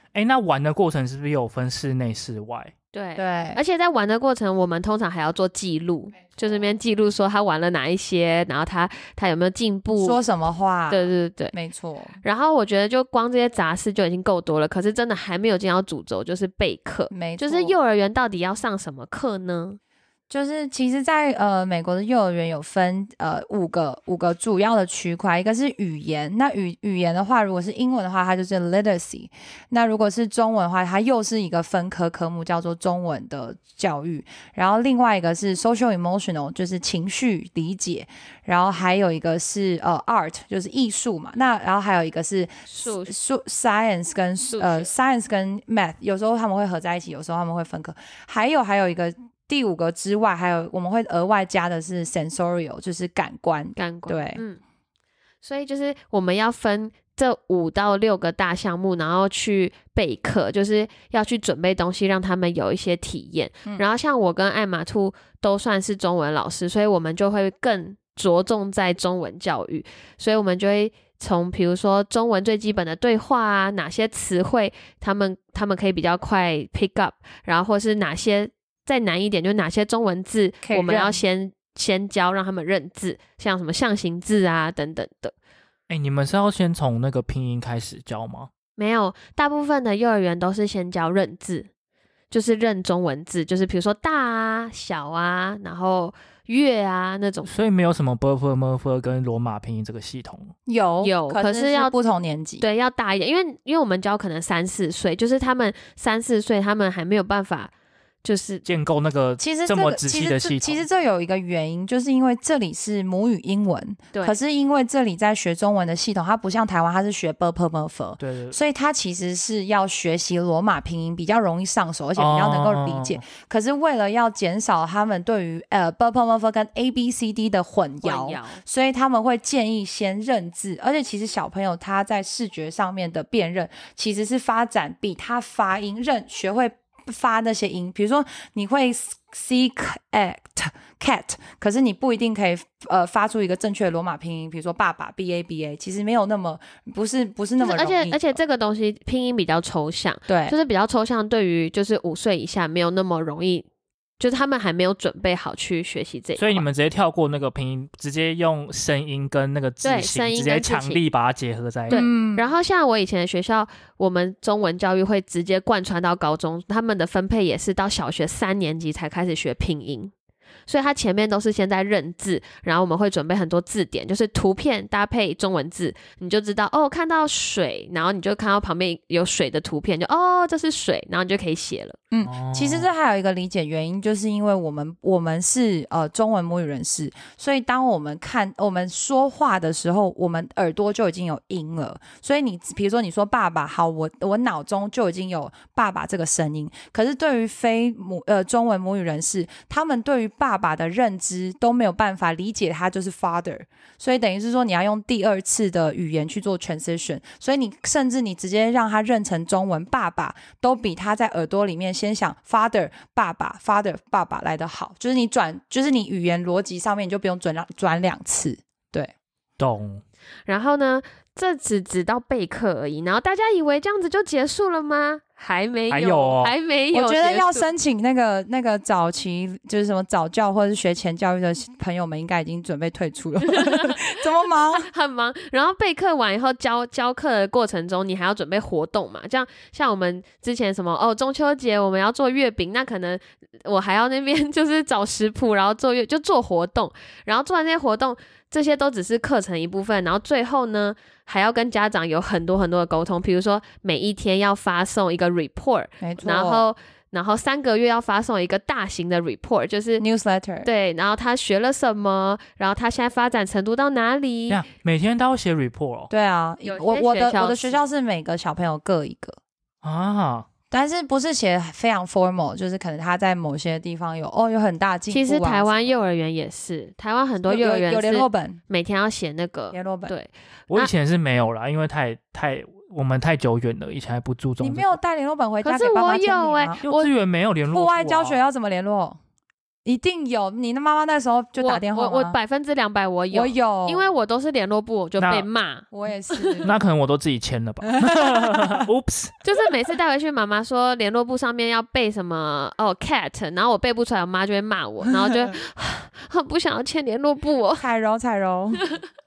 哎，那玩的过程是不是也有分室内、室外？对对而，且在玩的过程，我们通常还要做记录，就是那边记录说他玩了哪一些，然后他他有没有进步。说什么话？对对对。没错，然后我觉得就光这些杂事就已经够多了，可是真的还没有进到主轴，就是备课，没错，就是幼儿园到底要上什么课呢？就是其实在，呃美国的幼儿园有分呃五个五个主要的区块，一个是语言，那语语言的话，如果是英文的话，它就是 literacy；那如果是中文的话，它又是一个分科科目，叫做中文的教育。然后另外一个是 social emotional，就是情绪理解，然后还有一个是呃 art，就是艺术嘛。那然后还有一个是数学数 science 跟数呃学 science 跟 math，有时候他们会合在一起，有时候他们会分科。还有还有一个第五个之外，还有我们会额外加的是 sensorial，就是感官。感官。对嗯，所以就是我们要分这五到六个大项目，然后去备课，就是要去准备东西，让他们有一些体验。嗯然后像我跟艾玛兔都算是中文老师，所以我们就会更着重在中文教育，所以我们就会。从比如说中文最基本的对话啊，哪些词汇他们他们可以比较快 pick up，然后或是哪些再难一点，就哪些中文字可以我们要认先先教让他们认字，像什么象形字啊等等的。哎，你们是要先从那个拼音开始教吗？没有，大部分的幼儿园都是先教认字，就是认中文字，就是比如说大啊、小啊，然后月啊那种。所以没有什么 b u r p l e m u r p l e 跟罗马拼音这个系统。有有可可是是要不同年级。对，要大一点，因为因为我们教可能三四岁，就是他们三四岁，他们还没有办法，就是建构那个其实这个么仔其细实的这系其统实这有一个原因，就是因为这里是母语英文，对可是因为这里在学中文的系统，它不像台湾，它是学 b e p m f，对对，对所以它其实是要学习罗马拼音比较容易上手，而且比较能够理解。哦可是为了要减少他们对于呃 b p m f 跟 a b c d 的混混淆，淆所以他们会建议先认字，而且其实小朋友他在视觉上面的辨认其实是发展比他发音认学会发那些音，比如说你会 seek act cat，可是你不一定可以呃发出一个正确的罗马拼音，比如说爸爸 b a b a，其实没有那么不是不是那就是么而容易且而且的这个东西拼音比较抽象，对就是比较抽象，对于就是五岁以下没有那么容易，就是他们还没有准备好去学习这一块。所以你们直接跳过那个拼音，直接用声音跟那个字对形声音直接跟字强形力把它结合在一起。嗯然后像我以前的学校，我们中文教育会直接贯穿到高中，他们的分配也是到小学三年级才开始学拼音。所以他前面都是先在认字，然后我们会准备很多字典，就是图片搭配中文字，你就知道哦，看到水，然后你就看到旁边有水的图片，就哦这是水，然后你就可以写了。哦其实这还有一个理解原因，就是因为我们我们是呃中文母语人士，所以当我们看我们说话的时候，我们耳朵就已经有音了。所以你比如说你说爸爸，好，我我脑中就已经有爸爸这个声音。可是对于非母呃中文母语人士，他们对于爸爸的认知都没有办法理解，他就是 father。所以等于是说你要用第二次的语言去做 transition。所以你甚至你直接让他认成中文爸爸，都比他在耳朵里面先想 father 爸爸 father 爸爸来的好，就是你转，就是你语言逻辑上面你就不用转两转两次。懂，然后呢，这只只到备课而已。然后大家以为这样子就结束了吗？ 还没有，还有哦还没哎有我结束。觉得要申请那个那个早期就是什么早教或者是学前教育的朋友们，应该已经准备退出了 吧，怎么 忙？很忙，然后备课完以后教教课的过程中，你还要准备活动嘛？这样像我们之前什么哦，中秋节我们要做月饼，那可能我还要那边 就是找食谱，然后做月就做活动，然后做完这些活动，这些都只是课程一部分，然后最后呢还要跟家长有很多很多的沟通，比如说每一天要发送一个 report，没错，然后然后三个月要发送一个大型的 report，就是。嗯 newsletter 对，然后他学了什么，然后他现在发展程度到哪里这，样每天都要写 report 对啊有，些我我的学校我的是学校是每个小朋友各一个，哦啊，但是不是写非常 formal，就是可能他在某些地方有哦有很大进步、啊。其实台湾幼儿园也是，台湾很多有幼儿有有园联络是本，每天要写那个，联络本。对，我那以前是没有啦，因为太太我们太久远了，以前还不注重你这个。没有带联络本回家可给是爸我妈签有名哎、吗？幼我稚园没有联络户外处啊教学要怎么联络？一定有，你的妈妈那时候就打电话我我吗百分之两百我有，我有，因为我都是联络部，我就那被骂，我也是， 那可能我都自己签了吧。Oops，就是每次带回去，妈妈说联络簿上面要背什么哦 cat，然后我背不出来，我妈就会骂我，然后就 很不想要签联络簿哦。彩柔彩柔，